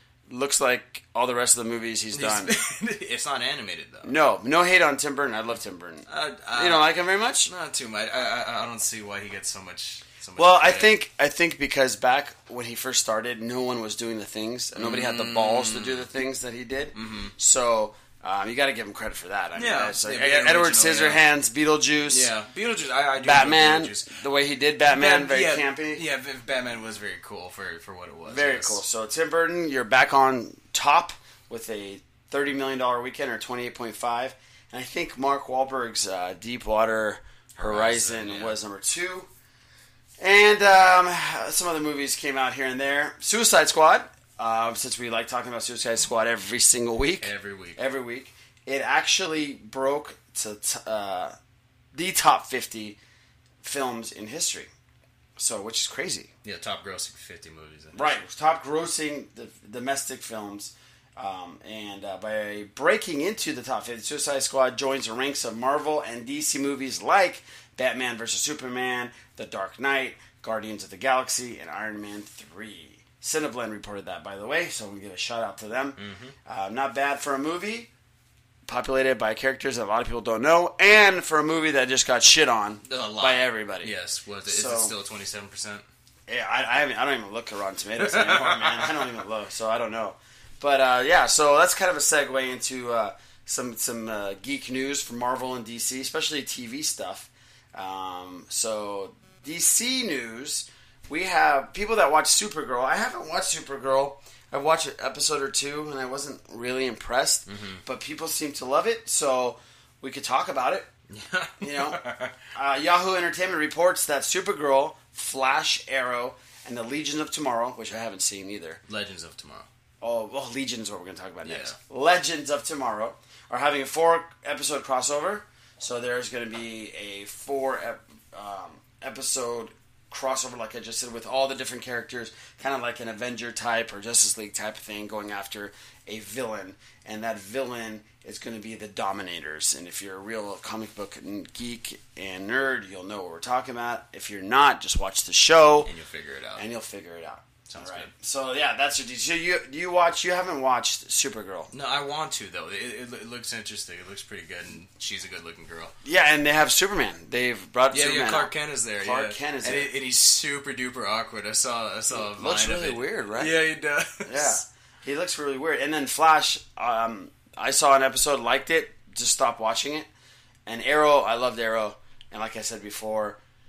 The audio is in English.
looks like all the rest of the movies he's done. it's not animated, though. no, no hate on Tim Burton. I love Tim Burton. Uh, uh, you don't like him very much? Not too much. I, I, I don't see why he gets so much. So much Well, I credit. think I think because back when he first started, no one was doing the things. and Nobody had the balls to Mm. do the things that he did. So um, you got to give him credit for that. I mean, Mm-hmm. Yeah, it's like yeah, being Edward original, yeah. Scissorhands, Beetlejuice, Yeah, Beetlejuice. I, I do Batman. enjoy Beetlejuice. The way he did Batman, Bat- very yeah, campy, Yeah, v- Batman was very cool for for what it was. very yes. cool. So Tim Burton, you're back on top with a thirty million dollar weekend or twenty eight point five, and I think Mark Wahlberg's uh, Deepwater Horizon, Horizon, yeah. was number two. And um, some other movies came out here and there. Suicide Squad, uh, since we like talking about Suicide Squad every single week, Every week. every week, it actually broke to t- uh, the top fifty films in history. So, which is crazy. yeah, top grossing fifty movies. Right, top grossing the domestic films, um, and uh, by breaking into the top 50, Suicide Squad joins the ranks of Marvel and DC movies like Batman vs Superman, The Dark Knight, Guardians of the Galaxy, and Iron Man Three. Cineblend reported that, by the way, so we give a shout out to them. Mm-hmm. Uh, not bad for a movie populated by characters that a lot of people don't know, and for a movie that just got shit on A lot. by everybody. Yes. Was it, is So- it still twenty seven percent? Yeah, I, I, haven't, I don't even look at Rotten Tomatoes anymore, man. I don't even look, so I don't know. But uh, yeah, so that's kind of a segue into uh, some some uh, geek news from Marvel and DC, especially TV stuff. Um, so DC news, we have people that watch Supergirl. I haven't watched Supergirl. I watched an episode or two, and I wasn't really impressed. But people seem to love it, so we could talk about it. you know, uh, Yahoo Entertainment reports that Supergirl, Flash, Arrow, and the Legions of Tomorrow, which I haven't seen either. Legends of Tomorrow. Oh, well, Legions is what we're going to talk about next. Legends of Tomorrow are having a four episode crossover. So there's going to be a four ep- um, episode crossover, like I just said, with all the different characters, kind of like an Avenger type or Justice League type thing, going after a villain. And that villain is going to be the Dominators. And if you're a real comic book n- geek and nerd, you'll know what we're talking about. If you're not, just watch the show And you'll figure it out. and you'll figure it out. Sounds All right. good. So yeah, that's your. So you you watch? You haven't watched Supergirl? No, I want to though. It, it, it looks interesting. It looks pretty good, and she's a good-looking girl. Yeah, and they have Superman. They've brought Yeah, Superman. yeah. Clark out. Kent is there. Clark yeah. Kent is and there. he- and he's super duper awkward. I saw. I saw. A Looks vine of really it. weird, right? Yeah, he does. Yeah, he looks really weird. And then Flash. Um, I saw an episode, liked it, just stopped watching it. And Arrow, I loved Arrow, and like I said before,